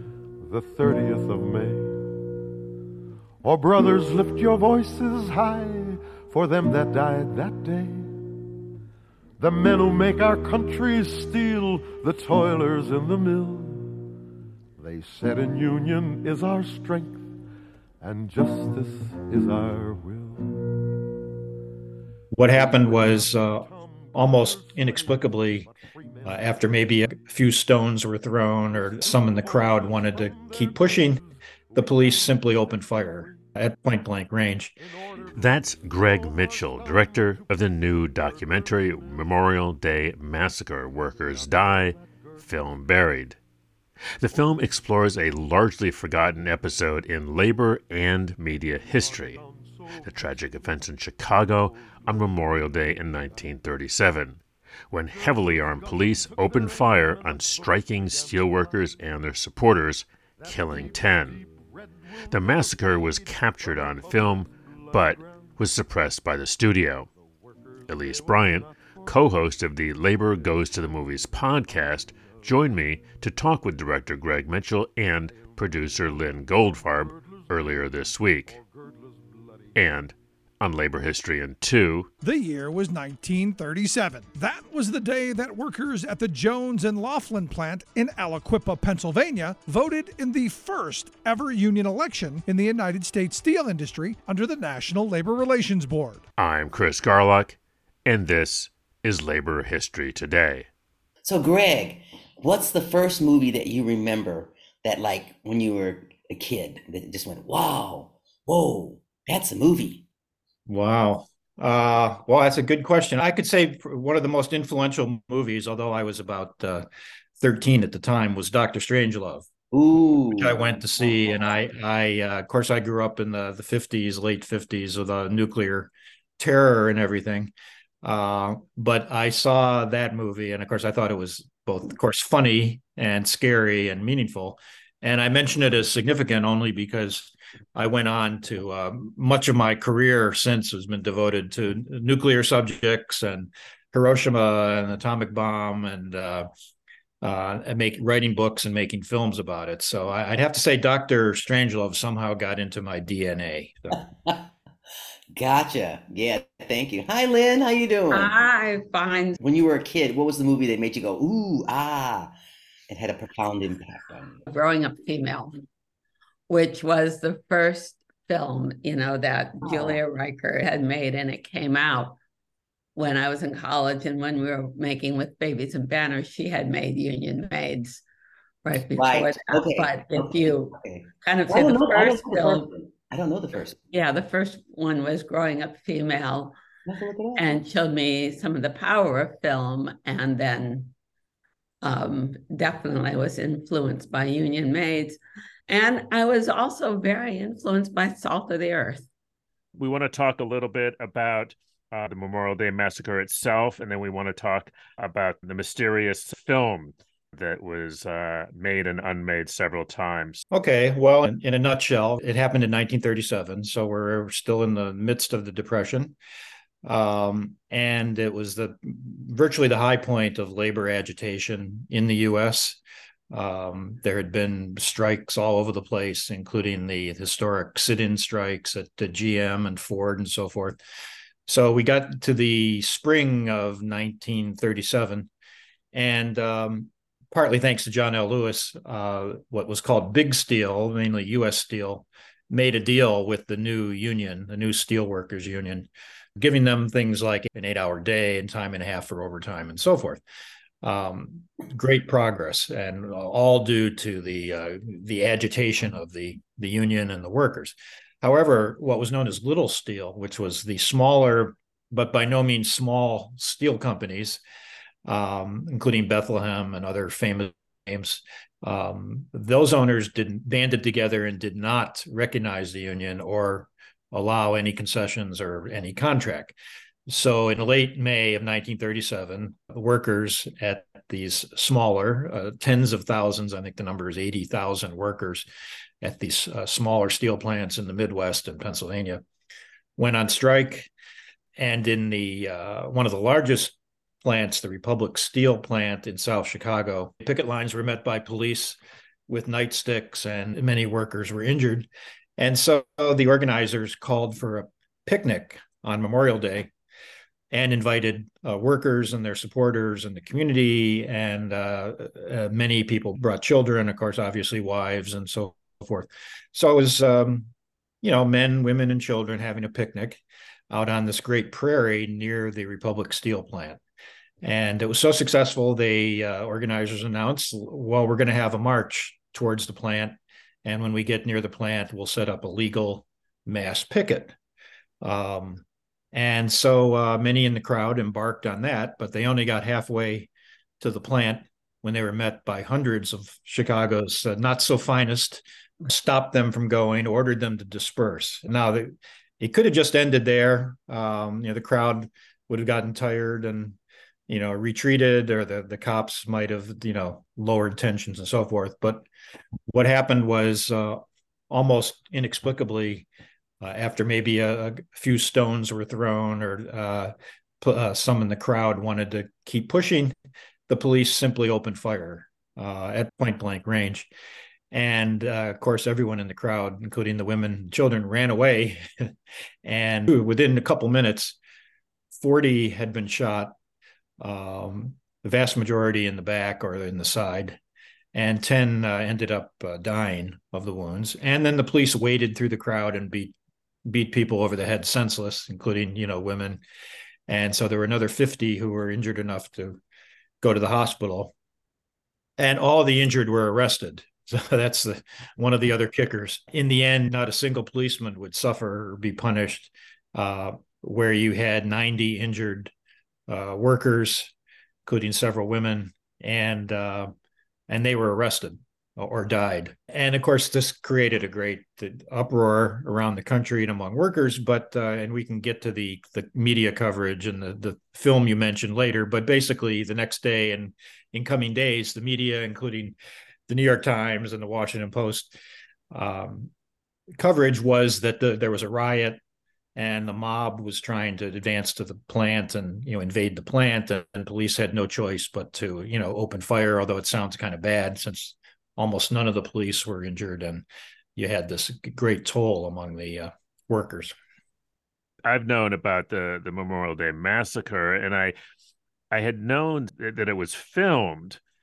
the 30th of May. Oh, brothers, lift your voices high for them that died that day. The men who make our country steel, the toilers in the mill. They said in union is our strength, and justice is our will. What happened was uh, almost inexplicably, uh, after maybe a few stones were thrown or some in the crowd wanted to keep pushing, the police simply opened fire at point blank range. That's Greg Mitchell, director of the new documentary Memorial Day Massacre Workers Die, Film Buried. The film explores a largely forgotten episode in labor and media history the tragic events in Chicago on Memorial Day in 1937, when heavily armed police opened fire on striking steelworkers and their supporters, killing 10. The massacre was captured on film, but was suppressed by the studio. Elise Bryant, co host of the Labor Goes to the Movies podcast, joined me to talk with director Greg Mitchell and producer Lyn Goldfarb earlier this week. And on Labor History in 2. The year was 1937. That was the day that workers at the Jones and Laughlin plant in Aliquippa, Pennsylvania, voted in the first ever union election in the United States steel industry under the National Labor Relations Board. I'm Chris Garlock, and this is Labor History Today. So, Greg, what's the first movie that you remember that, like, when you were a kid, that just went, wow, whoa, that's a movie? Wow. Uh, well, that's a good question. I could say one of the most influential movies, although I was about uh, 13 at the time, was Doctor Strangelove. Ooh. Which I went to see, and I, I, uh, of course, I grew up in the the 50s, late 50s, with the nuclear terror and everything. Uh, but I saw that movie, and of course, I thought it was both, of course, funny and scary and meaningful. And I mention it as significant only because I went on to uh, much of my career since has been devoted to nuclear subjects and Hiroshima and atomic bomb and uh, uh, and make writing books and making films about it. So I, would have to say Doctor Strangelove somehow got into my DNA. So. gotcha. Yeah. Thank you. Hi, Lyn. How you doing? Hi. Fine. When you were a kid, what was the movie that made you go ooh ah? It had a profound impact on you. Growing up female which was the first film, you know, that oh. Julia Reichert had made, and it came out when I was in college and when we were making with Babies and Banners, she had made Union Maids right before right. that. Okay. But if you okay. kind of say the know, first I film, I don't know the first. Yeah, the first one was Growing Up Female and showed me some of the power of film and then um, definitely was influenced by Union Maids. And I was also very influenced by Salt of the Earth. We want to talk a little bit about uh, the Memorial Day Massacre itself, and then we want to talk about the mysterious film that was uh, made and unmade several times. Okay, well, in, in, a nutshell, it happened in 1937, so we're still in the midst of the Depression, um, and it was the virtually the high point of labor agitation in the U.S. Um, there had been strikes all over the place, including the historic sit-in strikes at the GM and Ford and so forth. So we got to the spring of 1937, and um, partly thanks to John L. Lewis, uh, what was called Big Steel, mainly U.S. Steel, made a deal with the new union, the new steelworkers union, giving them things like an eight-hour day and time and a half for overtime and so forth um, great progress, and all due to the uh, the agitation of the the union and the workers. However, what was known as Little Steel, which was the smaller but by no means small steel companies, um, including Bethlehem and other famous names, um, those owners didn't banded together and did not recognize the union or allow any concessions or any contract. So in late May of 1937, workers at these smaller, uh, tens of thousands, I think the number is 80,000 workers at these uh, smaller steel plants in the Midwest and Pennsylvania, went on strike. and in the uh, one of the largest plants, the Republic Steel plant in South Chicago, picket lines were met by police with nightsticks, and many workers were injured. And so the organizers called for a picnic on Memorial Day and invited uh, workers and their supporters and the community. And uh, uh, many people brought children, of course, obviously wives and so forth. So it was, um, you know, men, women, and children having a picnic out on this great prairie near the Republic Steel plant. And it was so successful, the uh, organizers announced, well, we're going to have a march towards the plant. And when we get near the plant, we'll set up a legal mass picket. Um, and so uh, many in the crowd embarked on that, but they only got halfway to the plant when they were met by hundreds of Chicago's uh, not so finest, stopped them from going, ordered them to disperse. Now, they, it could have just ended there. Um, you know, the crowd would have gotten tired and you know retreated, or the the cops might have you know lowered tensions and so forth. But what happened was uh, almost inexplicably uh, after maybe a, a, few stones were thrown or uh, uh, some in the crowd wanted to keep pushing, the police simply opened fire uh, at point blank range. And uh, of course, everyone in the crowd, including the women and children, ran away. and within a couple minutes, 40 had been shot, um, the vast majority in the back or in the side and 10 uh, ended up uh, dying of the wounds and then the police waded through the crowd and beat beat people over the head senseless, including you know women. And so there were another 50 who were injured enough to go to the hospital. And all the injured were arrested. So that's the one of the other kickers. In the end, not a single policeman would suffer or be punished. Uh, where you had 90 injured uh, workers, including several women, and uh, and they were arrested or died. And of course, this created a great uproar around the country and among workers. But uh, and we can get to the the media coverage and the the film you mentioned later. But basically, the next day and in coming days, the media, including the New York Times and the Washington Post, um, coverage was that the, there was a riot and the mob was trying to advance to the plant and you know invade the plant and, and police had no choice but to you know open fire although it sounds kind of bad since almost none of the police were injured, and you had this great toll among the uh, workers. I've known about the the Memorial Day massacre, and I I had known that it was filmed,